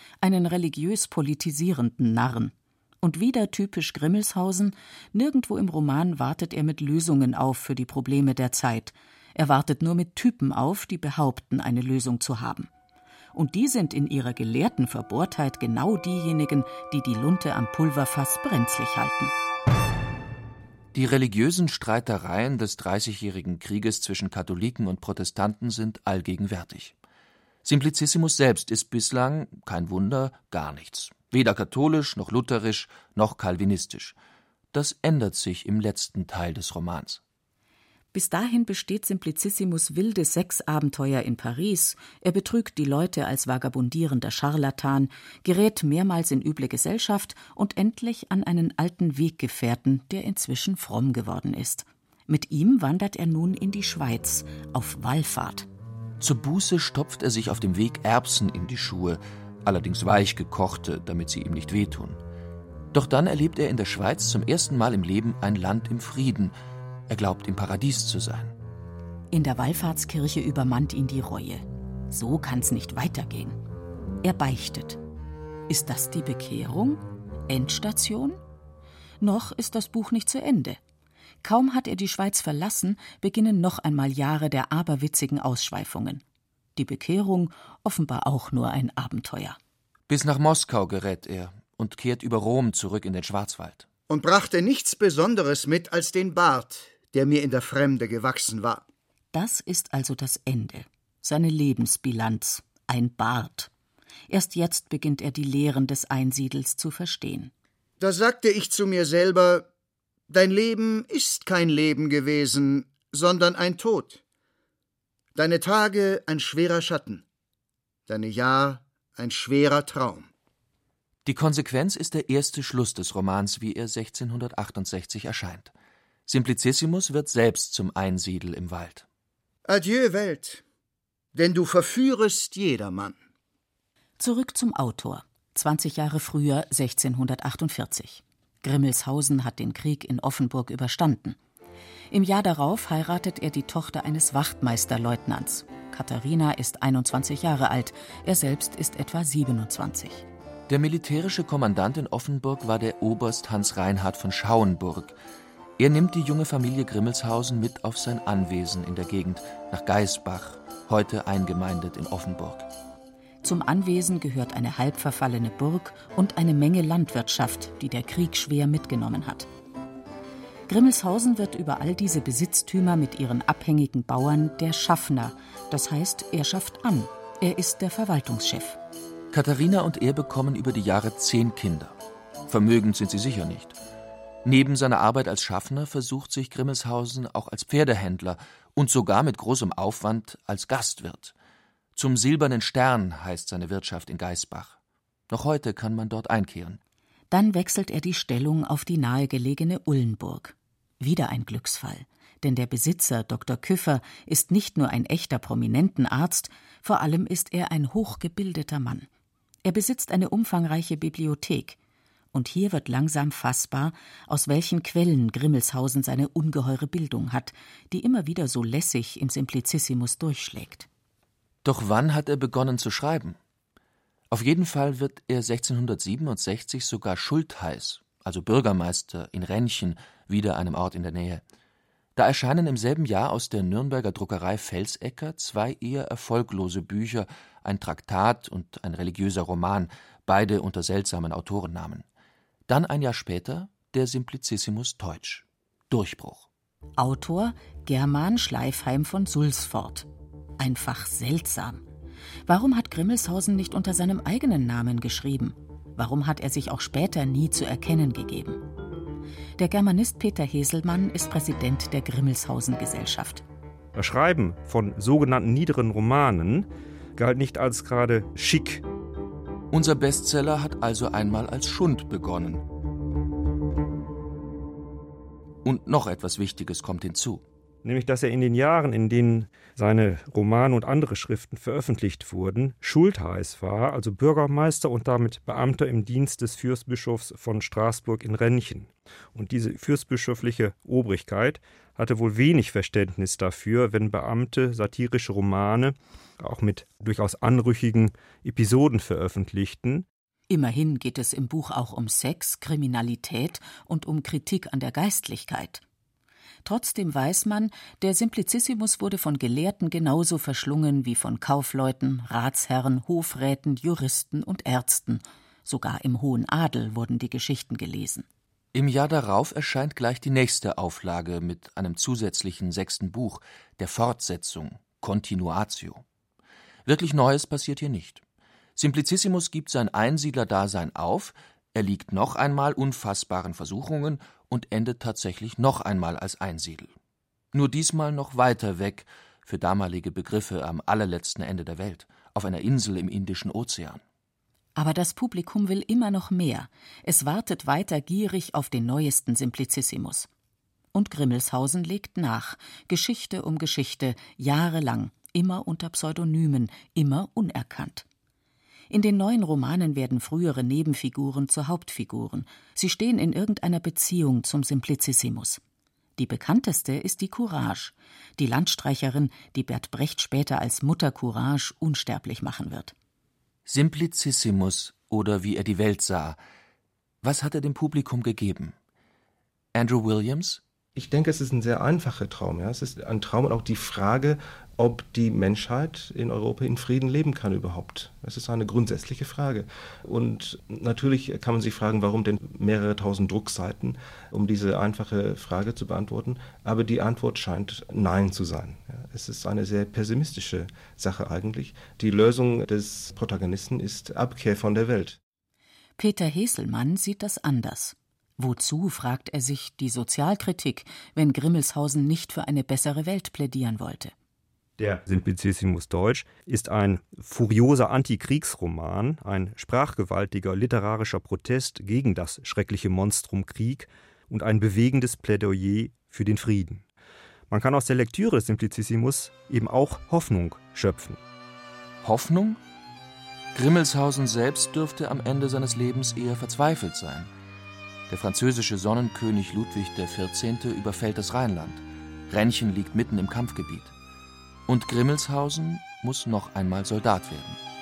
Einen religiös politisierenden Narren. Und wieder typisch Grimmelshausen, nirgendwo im Roman wartet er mit Lösungen auf für die Probleme der Zeit. Er wartet nur mit Typen auf, die behaupten, eine Lösung zu haben und die sind in ihrer gelehrten Verbohrtheit genau diejenigen, die die Lunte am Pulverfass brenzlig halten. Die religiösen Streitereien des Dreißigjährigen Krieges zwischen Katholiken und Protestanten sind allgegenwärtig. Simplicissimus selbst ist bislang, kein Wunder, gar nichts. Weder katholisch noch lutherisch noch kalvinistisch. Das ändert sich im letzten Teil des Romans. Bis dahin besteht Simplicissimus wilde Sexabenteuer in Paris, er betrügt die Leute als vagabundierender Scharlatan, gerät mehrmals in üble Gesellschaft und endlich an einen alten Weggefährten, der inzwischen fromm geworden ist. Mit ihm wandert er nun in die Schweiz, auf Wallfahrt. Zur Buße stopft er sich auf dem Weg Erbsen in die Schuhe, allerdings weich gekochte, damit sie ihm nicht wehtun. Doch dann erlebt er in der Schweiz zum ersten Mal im Leben ein Land im Frieden – er glaubt, im Paradies zu sein. In der Wallfahrtskirche übermannt ihn die Reue. So kann's nicht weitergehen. Er beichtet. Ist das die Bekehrung? Endstation? Noch ist das Buch nicht zu Ende. Kaum hat er die Schweiz verlassen, beginnen noch einmal Jahre der aberwitzigen Ausschweifungen. Die Bekehrung offenbar auch nur ein Abenteuer. Bis nach Moskau gerät er und kehrt über Rom zurück in den Schwarzwald. Und brachte nichts Besonderes mit als den Bart, der mir in der Fremde gewachsen war. Das ist also das Ende, seine Lebensbilanz, ein Bart. Erst jetzt beginnt er die Lehren des Einsiedels zu verstehen. Da sagte ich zu mir selber, Dein Leben ist kein Leben gewesen, sondern ein Tod. Deine Tage ein schwerer Schatten, deine Jahr ein schwerer Traum. Die Konsequenz ist der erste Schluss des Romans, wie er 1668 erscheint. Simplicissimus wird selbst zum Einsiedel im Wald. Adieu, Welt, denn du verführest jedermann. Zurück zum Autor. 20 Jahre früher, 1648. Grimmelshausen hat den Krieg in Offenburg überstanden. Im Jahr darauf heiratet er die Tochter eines Wachtmeisterleutnants. Katharina ist 21 Jahre alt, er selbst ist etwa 27. Der militärische Kommandant in Offenburg war der Oberst Hans Reinhard von Schauenburg, er nimmt die junge Familie Grimmelshausen mit auf sein Anwesen in der Gegend nach Geisbach, heute eingemeindet in Offenburg. Zum Anwesen gehört eine halb verfallene Burg und eine Menge Landwirtschaft, die der Krieg schwer mitgenommen hat. Grimmelshausen wird über all diese Besitztümer mit ihren abhängigen Bauern der Schaffner, das heißt, er schafft an, er ist der Verwaltungschef. Katharina und er bekommen über die Jahre zehn Kinder. Vermögend sind sie sicher nicht. Neben seiner Arbeit als Schaffner versucht sich Grimmelshausen auch als Pferdehändler und sogar mit großem Aufwand als Gastwirt. Zum Silbernen Stern heißt seine Wirtschaft in Geisbach. Noch heute kann man dort einkehren. Dann wechselt er die Stellung auf die nahegelegene Ullenburg. Wieder ein Glücksfall, denn der Besitzer, Dr. Küffer, ist nicht nur ein echter Prominentenarzt, vor allem ist er ein hochgebildeter Mann. Er besitzt eine umfangreiche Bibliothek, und hier wird langsam fassbar, aus welchen Quellen Grimmelshausen seine ungeheure Bildung hat, die immer wieder so lässig im Simplicissimus durchschlägt. Doch wann hat er begonnen zu schreiben? Auf jeden Fall wird er 1667 sogar Schultheiß, also Bürgermeister in Rennchen, wieder einem Ort in der Nähe. Da erscheinen im selben Jahr aus der Nürnberger Druckerei Felsecker zwei eher erfolglose Bücher, ein Traktat und ein religiöser Roman, beide unter seltsamen Autorennamen. Dann ein Jahr später der Simplicissimus Teutsch. Durchbruch. Autor German Schleifheim von Sulzfort. Einfach seltsam. Warum hat Grimmelshausen nicht unter seinem eigenen Namen geschrieben? Warum hat er sich auch später nie zu erkennen gegeben? Der Germanist Peter Heselmann ist Präsident der Grimmelshausen Gesellschaft. Das Schreiben von sogenannten niederen Romanen galt nicht als gerade schick unser Bestseller hat also einmal als Schund begonnen. Und noch etwas Wichtiges kommt hinzu. Nämlich, dass er in den Jahren, in denen seine Romane und andere Schriften veröffentlicht wurden, Schultheiß war, also Bürgermeister und damit Beamter im Dienst des Fürstbischofs von Straßburg in Rennchen. Und diese fürstbischöfliche Obrigkeit hatte wohl wenig Verständnis dafür, wenn Beamte satirische Romane auch mit durchaus anrüchigen Episoden veröffentlichten. Immerhin geht es im Buch auch um Sex, Kriminalität und um Kritik an der Geistlichkeit. Trotzdem weiß man, der Simplicissimus wurde von Gelehrten genauso verschlungen wie von Kaufleuten, Ratsherren, Hofräten, Juristen und Ärzten. Sogar im hohen Adel wurden die Geschichten gelesen. Im Jahr darauf erscheint gleich die nächste Auflage mit einem zusätzlichen sechsten Buch, der Fortsetzung Continuatio. Wirklich Neues passiert hier nicht. Simplicissimus gibt sein Einsiedlerdasein auf, er liegt noch einmal unfassbaren Versuchungen und endet tatsächlich noch einmal als Einsiedel. Nur diesmal noch weiter weg, für damalige Begriffe am allerletzten Ende der Welt, auf einer Insel im Indischen Ozean. Aber das Publikum will immer noch mehr. Es wartet weiter gierig auf den neuesten Simplicissimus. Und Grimmelshausen legt nach, Geschichte um Geschichte, jahrelang, immer unter Pseudonymen, immer unerkannt. In den neuen Romanen werden frühere Nebenfiguren zu Hauptfiguren. Sie stehen in irgendeiner Beziehung zum Simplicissimus. Die bekannteste ist die Courage, die Landstreicherin, die Bert Brecht später als Mutter Courage unsterblich machen wird. Simplicissimus oder wie er die Welt sah. Was hat er dem Publikum gegeben? Andrew Williams? Ich denke, es ist ein sehr einfacher Traum. Ja. Es ist ein Traum und auch die Frage, ob die Menschheit in Europa in Frieden leben kann überhaupt. Das ist eine grundsätzliche Frage. Und natürlich kann man sich fragen, warum denn mehrere tausend Druckseiten, um diese einfache Frage zu beantworten. Aber die Antwort scheint Nein zu sein. Es ist eine sehr pessimistische Sache eigentlich. Die Lösung des Protagonisten ist Abkehr von der Welt. Peter Heselmann sieht das anders. Wozu, fragt er sich, die Sozialkritik, wenn Grimmelshausen nicht für eine bessere Welt plädieren wollte? Der Simplicissimus Deutsch ist ein furioser Antikriegsroman, ein sprachgewaltiger literarischer Protest gegen das schreckliche Monstrum Krieg und ein bewegendes Plädoyer für den Frieden. Man kann aus der Lektüre des Simplicissimus eben auch Hoffnung schöpfen. Hoffnung? Grimmelshausen selbst dürfte am Ende seines Lebens eher verzweifelt sein. Der französische Sonnenkönig Ludwig XIV. überfällt das Rheinland. Rennchen liegt mitten im Kampfgebiet. Und Grimmelshausen muss noch einmal Soldat werden.